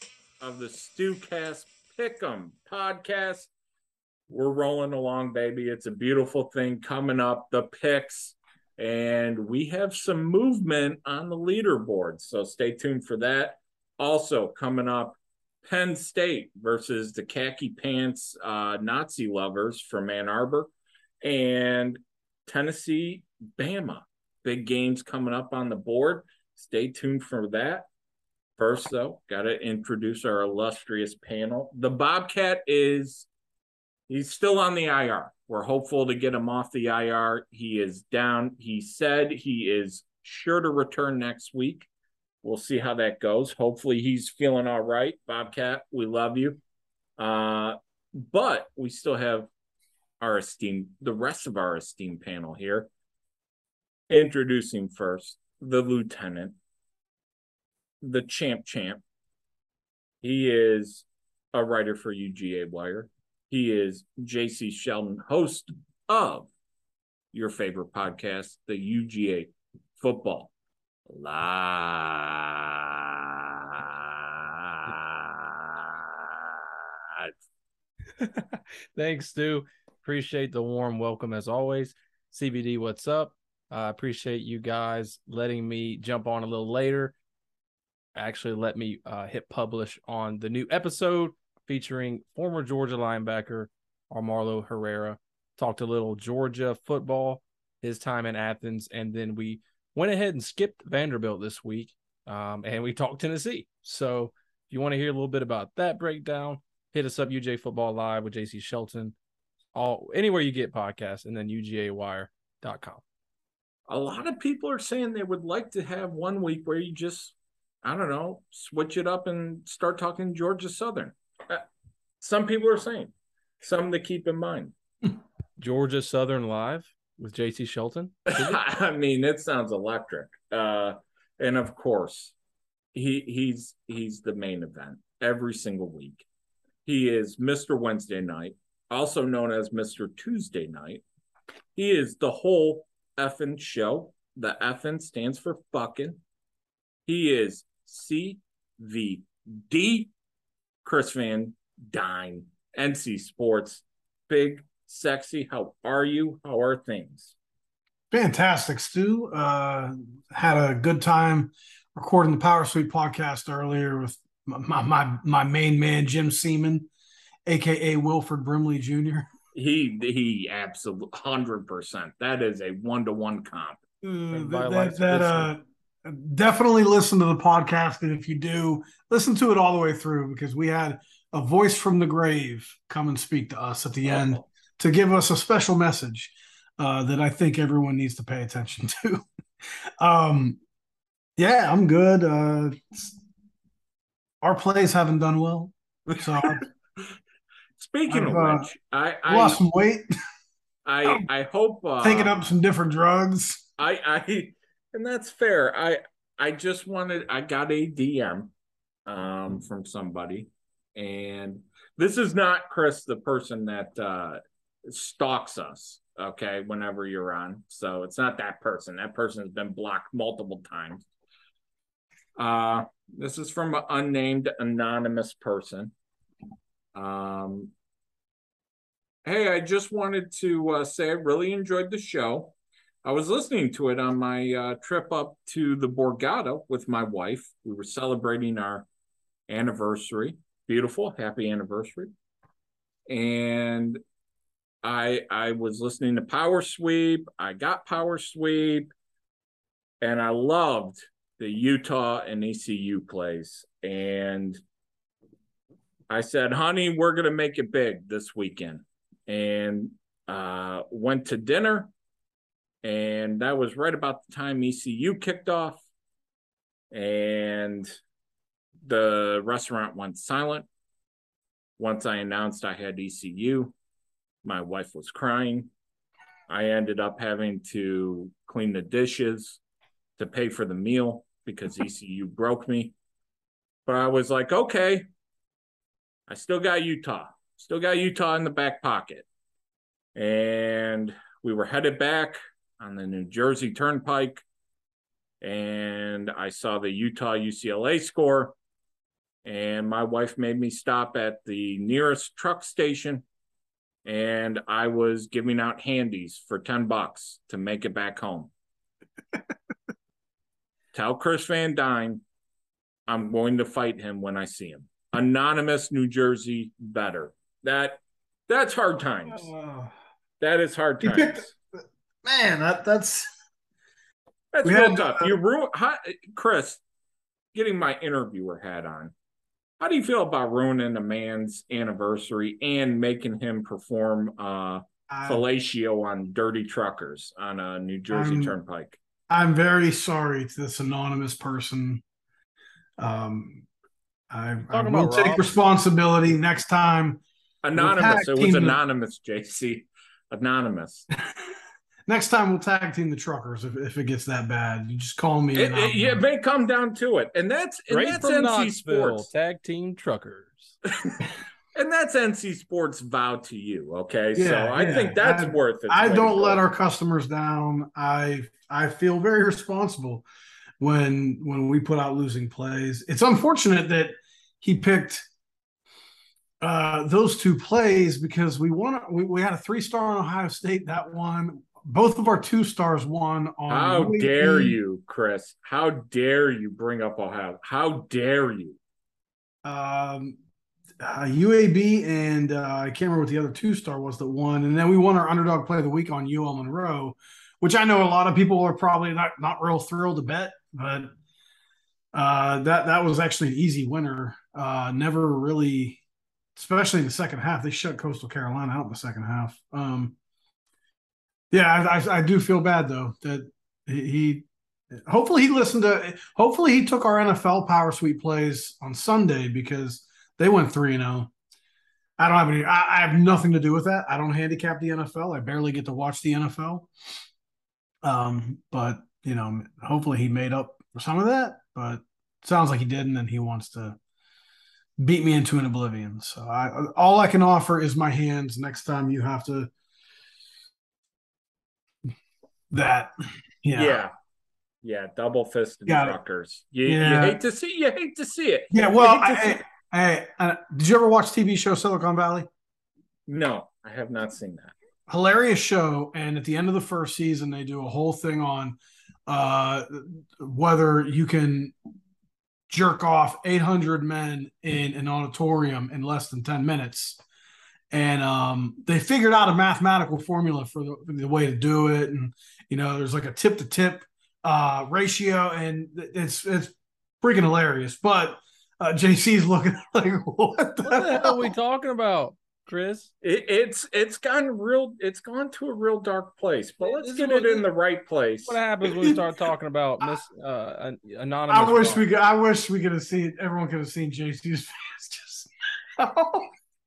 of the Stewcast Pick'em podcast. We're rolling along, baby. It's a beautiful thing coming up. The picks, and we have some movement on the leaderboard. So stay tuned for that. Also coming up, Penn State versus the khaki pants uh, Nazi lovers from Ann Arbor, and Tennessee, Bama. Big games coming up on the board. Stay tuned for that. First, though, got to introduce our illustrious panel. The Bobcat is, he's still on the IR. We're hopeful to get him off the IR. He is down. He said he is sure to return next week. We'll see how that goes. Hopefully, he's feeling all right. Bobcat, we love you. Uh, but we still have our esteemed, the rest of our esteemed panel here. Introducing first the lieutenant, the champ champ. He is a writer for UGA Wire. He is JC Shelton, host of your favorite podcast, the UGA Football Live. Thanks, Stu. Appreciate the warm welcome as always. CBD, what's up? I appreciate you guys letting me jump on a little later. Actually, let me uh, hit publish on the new episode featuring former Georgia linebacker Amarlo Herrera. Talked a little Georgia football, his time in Athens, and then we went ahead and skipped Vanderbilt this week, um, and we talked Tennessee. So if you want to hear a little bit about that breakdown, hit us up UGA Football Live with JC Shelton, all anywhere you get podcasts, and then UGAWire.com a lot of people are saying they would like to have one week where you just i don't know switch it up and start talking georgia southern. Uh, some people are saying some to keep in mind. Georgia southern live with jc shelton? I mean it sounds electric. Uh, and of course he he's he's the main event every single week. He is mr wednesday night also known as mr tuesday night. He is the whole effing show. The effing stands for fucking. He is CVD, Chris Van Dine, NC Sports. Big, sexy. How are you? How are things? Fantastic, Stu. Uh, had a good time recording the Power Sweep podcast earlier with my my, my main man Jim Seaman, aka Wilford Brimley Jr. He he absolutely hundred percent. That is a one to one comp. That, that, that uh, definitely listen to the podcast, and if you do, listen to it all the way through because we had a voice from the grave come and speak to us at the oh. end to give us a special message uh, that I think everyone needs to pay attention to. um, yeah, I'm good. Uh, our plays haven't done well, so Speaking I've, of uh, which, I, I lost some weight. I I hope uh, taking up some different drugs. I I and that's fair. I I just wanted I got a DM um from somebody and this is not Chris the person that uh stalks us okay whenever you're on so it's not that person that person has been blocked multiple times uh this is from an unnamed anonymous person um, hey, I just wanted to uh, say I really enjoyed the show. I was listening to it on my uh, trip up to the Borgata with my wife. We were celebrating our anniversary. Beautiful, happy anniversary. And I I was listening to Power Sweep. I got Power Sweep, and I loved the Utah and ECU plays. And I said, honey, we're going to make it big this weekend. And uh, went to dinner. And that was right about the time ECU kicked off. And the restaurant went silent. Once I announced I had ECU, my wife was crying. I ended up having to clean the dishes to pay for the meal because ECU broke me. But I was like, okay, I still got Utah, still got Utah in the back pocket. And we were headed back on the New Jersey Turnpike. and I saw the Utah UCLA score. And my wife made me stop at the nearest truck station and I was giving out handies for 10 bucks to make it back home. Tell Chris Van Dine I'm going to fight him when I see him. Anonymous New Jersey bettor. That that's hard times. Uh, that is hard times. Man, that that's that's real had, tough. Uh, you ruin Chris getting my interviewer hat on. How do you feel about ruining a man's anniversary and making him perform uh fellatio on dirty truckers on a New Jersey I'm, turnpike? I'm very sorry to this anonymous person. Um I, I will take responsibility next time. Anonymous. We'll it was anonymous, the... JC. Anonymous. next time we'll tag team the truckers if, if it gets that bad. You just call me. It, it, yeah, it may come down to it, and that's and that's NC Knoxville, Sports tag team truckers. and that's NC Sports vow to you. Okay, yeah, so I yeah. think that's I, worth it. I don't let our customers down. I I feel very responsible when when we put out losing plays. It's unfortunate that he picked uh, those two plays because we won. We, we had a three star on Ohio State that one both of our two stars won on. How UAB. dare you, Chris? How dare you bring up Ohio? How dare you? Um, uh, UAB and uh, I can't remember what the other two star was that won, and then we won our underdog play of the week on UL Monroe, which I know a lot of people are probably not not real thrilled to bet, but uh, that that was actually an easy winner. Uh, never really, especially in the second half, they shut Coastal Carolina out in the second half. Um, yeah, I, I, I do feel bad though that he, hopefully he listened to hopefully he took our NFL power sweep plays on Sunday because they went three and zero. Oh. I don't have any. I, I, have nothing to do with that. I don't handicap the NFL. I barely get to watch the NFL. Um, but you know, hopefully he made up for some of that. But sounds like he didn't, and he wants to beat me into an oblivion. So I all I can offer is my hands. Next time you have to that. Yeah. Yeah. Yeah. Double fisted truckers. You, yeah. you hate to see you hate to see it. Yeah. Well, I, I, I, did you ever watch TV show Silicon Valley? No, I have not seen that. Hilarious show. And at the end of the first season, they do a whole thing on uh, whether you can jerk off 800 men in an auditorium in less than 10 minutes. And um, they figured out a mathematical formula for the, the, way to do it. And you know there's like a tip to tip uh, ratio. And it's it's freaking hilarious. But uh, jc's looking like what the, what the hell? hell are we talking about chris it, it's it's gone real it's gone to a real dark place but let's get it in the right place what happens when we start talking about miss uh anonymous i wish we could i wish we could have seen everyone could have seen jc's face just